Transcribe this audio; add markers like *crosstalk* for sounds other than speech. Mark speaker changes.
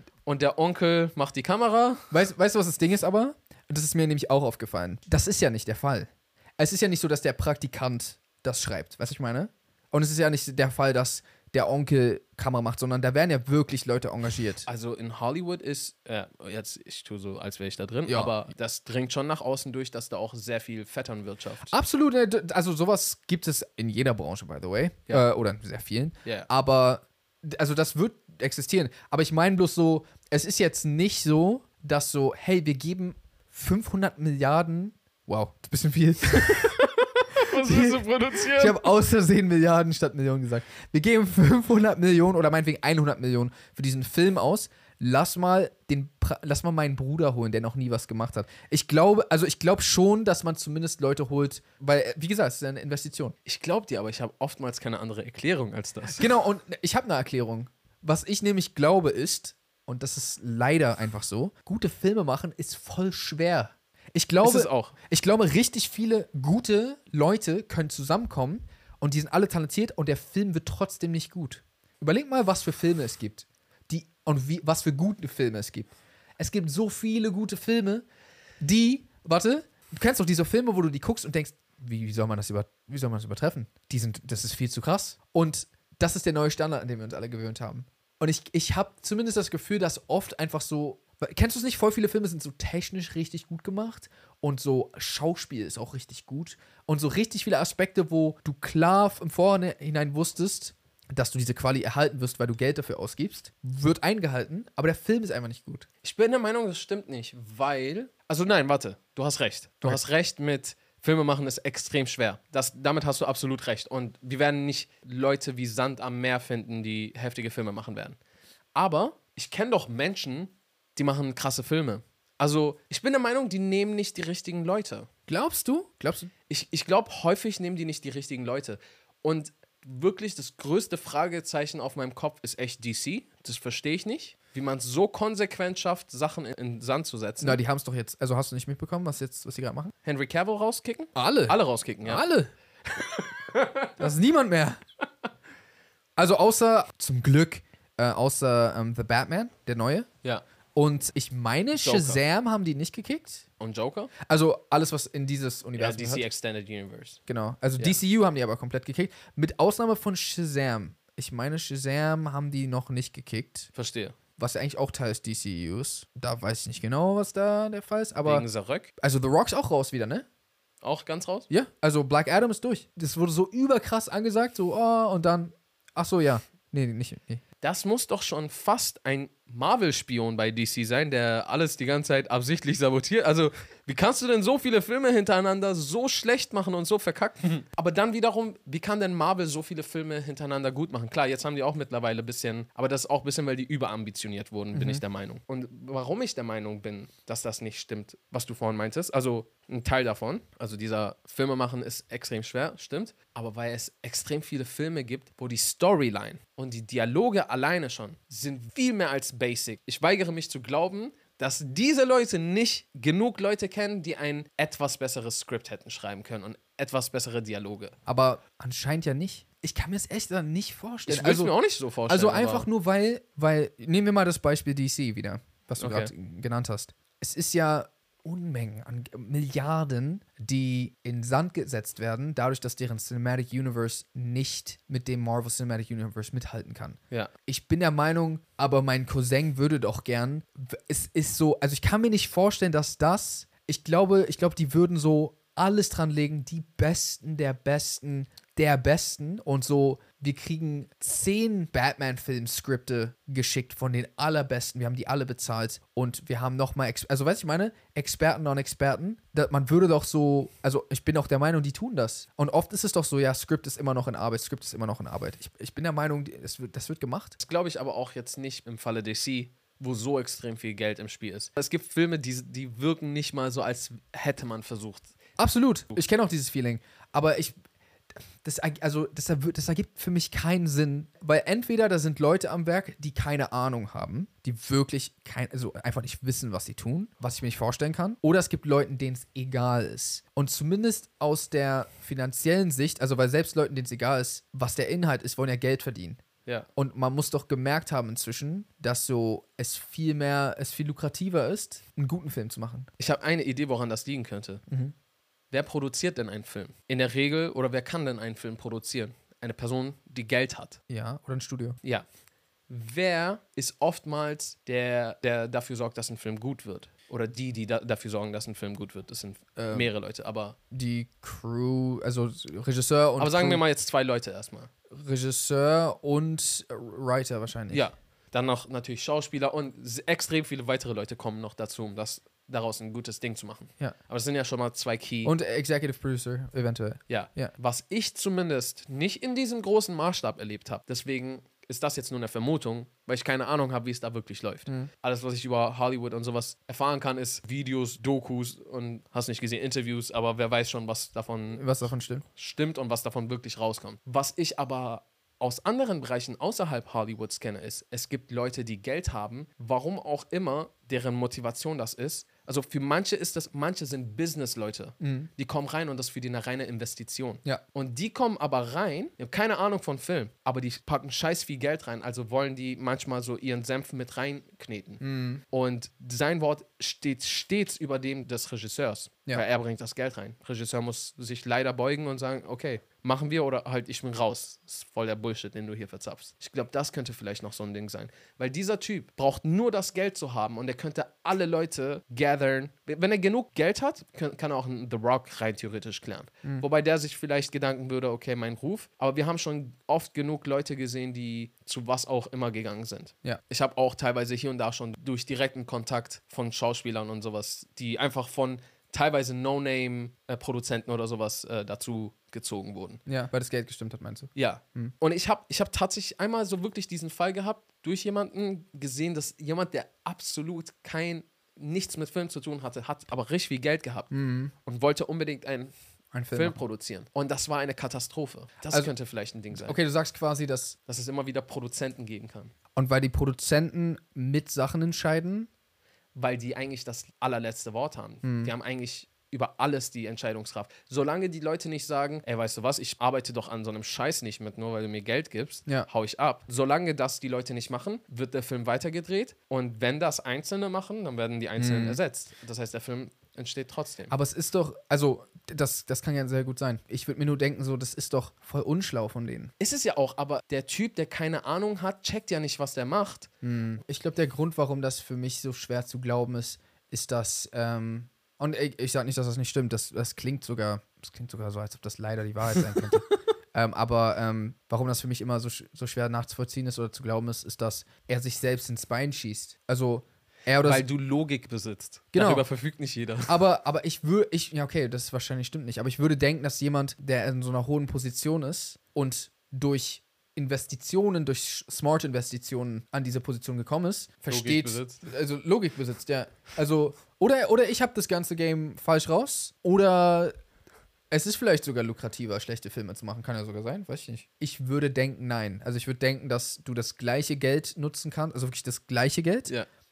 Speaker 1: Und der Onkel macht die Kamera.
Speaker 2: Weißt, weißt du, was das Ding ist aber? Das ist mir nämlich auch aufgefallen. Das ist ja nicht der Fall. Es ist ja nicht so, dass der Praktikant das schreibt. Weißt du, was ich meine? Und es ist ja nicht der Fall, dass der Onkel Kamera macht, sondern da werden ja wirklich Leute engagiert.
Speaker 1: Also in Hollywood ist, äh, jetzt, ich tue so, als wäre ich da drin,
Speaker 2: Ja.
Speaker 1: aber das dringt schon nach außen durch, dass da auch sehr viel *laughs* Vetternwirtschaft.
Speaker 2: Absolut, äh, d- also sowas gibt es in jeder Branche, by the way.
Speaker 1: Ja.
Speaker 2: Äh, oder in sehr vielen.
Speaker 1: Ja.
Speaker 2: Aber, d- also das wird existieren. Aber ich meine bloß so, es ist jetzt nicht so, dass so, hey, wir geben 500 Milliarden. Wow, ein bisschen viel.
Speaker 1: Was
Speaker 2: willst du Ich
Speaker 1: produzieren?
Speaker 2: habe aus Versehen Milliarden statt Millionen gesagt. Wir geben 500 Millionen oder meinetwegen 100 Millionen für diesen Film aus. Lass mal, den, Pra- lass mal meinen Bruder holen, der noch nie was gemacht hat. Ich glaube, also ich glaube schon, dass man zumindest Leute holt, weil, äh, wie gesagt, es ist ja eine Investition.
Speaker 1: Ich glaube dir, aber ich habe oftmals keine andere Erklärung als das.
Speaker 2: Genau, und ich habe eine Erklärung. Was ich nämlich glaube ist, und das ist leider einfach so, gute Filme machen ist voll schwer. Ich
Speaker 1: Ist es
Speaker 2: glaube,
Speaker 1: auch.
Speaker 2: ich glaube, richtig viele gute Leute können zusammenkommen und die sind alle talentiert und der Film wird trotzdem nicht gut. Überleg mal, was für Filme es gibt. Die, und wie, was für gute Filme es gibt. Es gibt so viele gute Filme, die, warte, du kennst doch diese Filme, wo du die guckst und denkst, wie, wie, soll man das über, wie soll man das übertreffen? Die sind, das ist viel zu krass. Und das ist der neue Standard, an den wir uns alle gewöhnt haben. Und ich, ich habe zumindest das Gefühl, dass oft einfach so, kennst du es nicht, voll viele Filme sind so technisch richtig gut gemacht und so Schauspiel ist auch richtig gut und so richtig viele Aspekte, wo du klar im Vorhinein wusstest, dass du diese Quali erhalten wirst, weil du Geld dafür ausgibst, wird eingehalten, aber der Film ist einfach nicht gut.
Speaker 1: Ich bin der Meinung, das stimmt nicht, weil. Also nein, warte, du hast recht. Du
Speaker 2: Okay.
Speaker 1: hast recht mit Filme machen ist extrem schwer. Das, damit hast du absolut recht. Und wir werden nicht Leute wie Sand am Meer finden, die heftige Filme machen werden. Aber ich kenne doch Menschen, die machen krasse Filme. Also ich bin der Meinung, die nehmen nicht die richtigen Leute.
Speaker 2: Glaubst du? Glaubst du?
Speaker 1: Ich, ich glaube, häufig nehmen die nicht die richtigen Leute. Und wirklich das größte Fragezeichen auf meinem Kopf ist echt DC. Das verstehe ich nicht. Wie man es so konsequent schafft, Sachen in, in den Sand zu setzen.
Speaker 2: Na, die haben es doch jetzt. Also hast du nicht mitbekommen, was jetzt, was sie gerade machen?
Speaker 1: Henry Cavill rauskicken?
Speaker 2: Alle.
Speaker 1: Alle rauskicken, ja. *laughs*
Speaker 2: Alle. das ist niemand mehr. Also außer, zum Glück, äh, außer ähm, The Batman, der neue.
Speaker 1: ja.
Speaker 2: Und ich meine,
Speaker 1: Joker.
Speaker 2: Shazam haben die nicht gekickt.
Speaker 1: Und Joker?
Speaker 2: Also alles, was in dieses
Speaker 1: Ja,
Speaker 2: Universum
Speaker 1: DC
Speaker 2: gehört.
Speaker 1: Extended Universe.
Speaker 2: Genau. Also
Speaker 1: Ja.
Speaker 2: DCU haben die aber komplett gekickt. Mit Ausnahme von Shazam. Ich meine, Shazam haben die noch nicht gekickt.
Speaker 1: Verstehe.
Speaker 2: Was ja eigentlich auch Teil des DCUs. Da weiß ich nicht genau, was da der Fall ist. Aber
Speaker 1: Wegen Zarek?
Speaker 2: also The Rock's auch raus wieder, ne?
Speaker 1: Auch ganz raus?
Speaker 2: Ja, also Black Adam ist durch. Das wurde so überkrass angesagt, so, oh, und dann, ach so, ja. Nee, nee, nicht. Nee.
Speaker 1: Das muss doch schon fast ein Marvel-Spion bei DC sein, der alles die ganze Zeit absichtlich sabotiert. Also, wie kannst du denn so viele Filme hintereinander so schlecht machen und so verkacken? aber dann wiederum, wie kann denn Marvel so viele Filme hintereinander gut machen? Klar, jetzt haben die auch mittlerweile ein bisschen, aber das ist auch ein bisschen, weil die überambitioniert wurden, bin ich der Meinung. Und warum ich der Meinung bin, dass das nicht stimmt, was du vorhin meintest, also ein Teil davon, also dieser Filme machen ist extrem schwer, stimmt, aber weil es extrem viele Filme gibt, wo die Storyline und die Dialoge alleine schon sind viel mehr als basic. Ich weigere mich zu glauben, dass diese Leute nicht genug Leute kennen, die ein etwas besseres Skript hätten schreiben können und etwas bessere Dialoge.
Speaker 2: Aber anscheinend ja nicht. Ich kann mir das echt dann nicht vorstellen.
Speaker 1: Ich will es
Speaker 2: also,
Speaker 1: mir auch nicht so vorstellen.
Speaker 2: also
Speaker 1: aber-
Speaker 2: einfach nur, weil, weil, nehmen wir mal das Beispiel DC wieder, was du
Speaker 1: Okay.
Speaker 2: gerade genannt hast. Es ist ja Unmengen an Milliarden, die in Sand gesetzt werden, dadurch, dass deren Cinematic Universe nicht mit dem Marvel Cinematic Universe mithalten kann.
Speaker 1: Ja.
Speaker 2: Ich bin der Meinung, aber mein Cousin würde doch gern. Es ist so, also ich kann mir nicht vorstellen, dass das. Ich glaube, ich glaube, die würden so alles dran legen, die Besten der Besten der Besten und so. Wir kriegen zehn Batman-Film-Skripte geschickt von den allerbesten. Wir haben die alle bezahlt und wir haben nochmal, also weißt du, ich meine, Experten, Non-Experten, da- man würde doch so, also ich bin auch der Meinung, die tun das. Und oft ist es doch so, ja, Skript ist immer noch in Arbeit, Skript ist immer noch in Arbeit. Ich, ich bin der Meinung, die- es wird, das wird gemacht.
Speaker 1: Das glaube ich aber auch jetzt nicht im Falle DC, wo so extrem viel Geld im Spiel ist. Es gibt Filme, die, die wirken nicht mal so, als hätte man versucht.
Speaker 2: Absolut. Ich kenne auch dieses Feeling. Aber ich. Das, erg- also, das, erw- das ergibt für mich keinen Sinn, weil entweder da sind Leute am Werk, die keine Ahnung haben, die wirklich kein, also einfach nicht wissen, was sie tun, was ich mir nicht vorstellen kann, oder es gibt Leuten, denen es egal ist. Und zumindest aus der finanziellen Sicht, also weil selbst Leuten, denen es egal ist, was der Inhalt ist, wollen ja Geld verdienen.
Speaker 1: Ja.
Speaker 2: Und man muss doch gemerkt haben inzwischen, dass so es viel mehr, es viel lukrativer ist, einen guten Film zu machen.
Speaker 1: Ich habe eine Idee, woran das liegen könnte. Wer produziert denn einen Film? In der Regel, oder wer kann denn einen Film produzieren? Eine Person, die Geld hat.
Speaker 2: Ja, oder ein Studio.
Speaker 1: Ja. Wer ist oftmals der, der dafür sorgt, dass ein Film gut wird? Oder die, die da, dafür sorgen, dass ein Film gut wird? Das sind äh,
Speaker 2: Ähm,
Speaker 1: mehrere Leute, aber.
Speaker 2: die Crew, also Regisseur und
Speaker 1: Aber sagen
Speaker 2: Crew,
Speaker 1: wir mal jetzt zwei Leute erstmal.
Speaker 2: Regisseur und äh, Writer wahrscheinlich.
Speaker 1: Ja. Dann noch natürlich Schauspieler und s- extrem viele weitere Leute kommen noch dazu, um das daraus ein gutes Ding zu machen.
Speaker 2: Ja.
Speaker 1: Aber es sind ja schon mal zwei Key.
Speaker 2: Und Executive Producer eventuell.
Speaker 1: ja.
Speaker 2: Ja.
Speaker 1: Was ich zumindest nicht in diesem großen Maßstab erlebt habe. Deswegen ist das jetzt nur eine Vermutung, weil ich keine Ahnung habe, wie es da wirklich läuft.
Speaker 2: Mhm.
Speaker 1: Alles, was ich über Hollywood und sowas erfahren kann, ist Videos, Dokus und hast nicht gesehen, Interviews, aber wer weiß schon, was davon
Speaker 2: Was davon stimmt.
Speaker 1: stimmt und was davon wirklich rauskommt. Was ich aber aus anderen Bereichen außerhalb Hollywoods kenne, ist, es gibt Leute, die Geld haben, warum auch immer deren Motivation das ist. also für manche ist das, manche sind Business-Leute. Die kommen rein und das ist für die eine reine Investition.
Speaker 2: Ja.
Speaker 1: Und die kommen aber rein, die haben keine Ahnung von Film, aber die packen scheiß viel Geld rein, also wollen die manchmal so ihren Senf mit reinkneten. Und sein Wort steht stets über dem des Regisseurs,
Speaker 2: Ja.
Speaker 1: weil er bringt das Geld rein. Regisseur muss sich leider beugen und sagen, okay, machen wir oder halt ich bin raus. Das ist voll der Bullshit, den du hier verzapfst. Ich glaube, das könnte vielleicht noch so ein Ding sein, weil dieser Typ braucht nur das Geld zu haben und er könnte alle Leute gathern. Wenn er genug Geld hat, kann kann er auch einen The Rock rein theoretisch klären. Wobei der sich vielleicht Gedanken würde, okay, mein Ruf, aber wir haben schon oft genug Leute gesehen, die zu was auch immer gegangen sind.
Speaker 2: Ja.
Speaker 1: Ich habe auch teilweise hier und da schon durch direkten Kontakt von Schauspielern und sowas, die einfach von teilweise No-Name-Produzenten oder sowas äh, dazu gezogen wurden.
Speaker 2: Ja, weil das Geld gestimmt hat, meinst du?
Speaker 1: Ja.
Speaker 2: Hm.
Speaker 1: Und ich habe ich hab tatsächlich einmal so wirklich diesen Fall gehabt, durch jemanden gesehen, dass jemand, der absolut kein, nichts mit Film zu tun hatte, hat aber richtig viel Geld gehabt und wollte unbedingt einen
Speaker 2: Ein Hm. Film.
Speaker 1: Film, produzieren. Und das war eine Katastrophe. Das
Speaker 2: Also-
Speaker 1: könnte vielleicht ein Ding sein,
Speaker 2: Okay, du sagst quasi, dass
Speaker 1: dass es immer wieder Produzenten geben kann.
Speaker 2: Und weil die Produzenten mit Sachen entscheiden,
Speaker 1: weil die eigentlich das allerletzte Wort haben.
Speaker 2: Mhm.
Speaker 1: Die haben eigentlich über alles die Entscheidungskraft. Solange die Leute nicht sagen, ey, weißt du was, ich arbeite doch an so einem Scheiß nicht mit, nur weil du mir Geld gibst,
Speaker 2: Ja.
Speaker 1: hau ich ab. Solange das die Leute nicht machen, wird der Film weitergedreht und wenn das Einzelne machen, dann werden die Einzelnen ersetzt. Das heißt, der Film entsteht trotzdem.
Speaker 2: Mhm. aber es ist doch, also das, das kann ja sehr gut sein. Ich würde mir nur denken, so, das ist doch voll unschlau von denen.
Speaker 1: Ist es ja auch, aber der Typ, der keine Ahnung hat, checkt ja nicht, was der macht.
Speaker 2: Ich glaube, der Grund, warum das für mich so schwer zu glauben ist, ist, dass, ähm, und ich, ich sage nicht, dass das nicht stimmt, das, das klingt sogar, das klingt sogar so, als ob das leider die Wahrheit sein könnte. ähm, aber ähm, warum das für mich immer so, sch- so schwer nachzuvollziehen ist oder zu glauben ist, ist, dass er sich selbst ins Bein schießt. Also er oder
Speaker 1: Weil du Logik besitzt.
Speaker 2: Genau.
Speaker 1: Darüber verfügt nicht jeder. *laughs*
Speaker 2: Aber, aber ich würde, ich, ja, okay, das ist wahrscheinlich stimmt nicht, aber ich würde denken, dass jemand, der in so einer hohen Position ist und durch Investitionen, durch sch- smart Investitionen an diese Position gekommen ist, versteht.
Speaker 1: besitzt.
Speaker 2: Also Logik besitzt, ja. Also, oder, oder ich habe das ganze Game falsch raus, oder es ist vielleicht sogar lukrativer, schlechte Filme zu machen. Kann ja sogar sein, weiß ich nicht. Ich würde denken, nein. Also ich würde denken, dass du das gleiche Geld nutzen kannst, also wirklich das gleiche Geld
Speaker 1: Ja.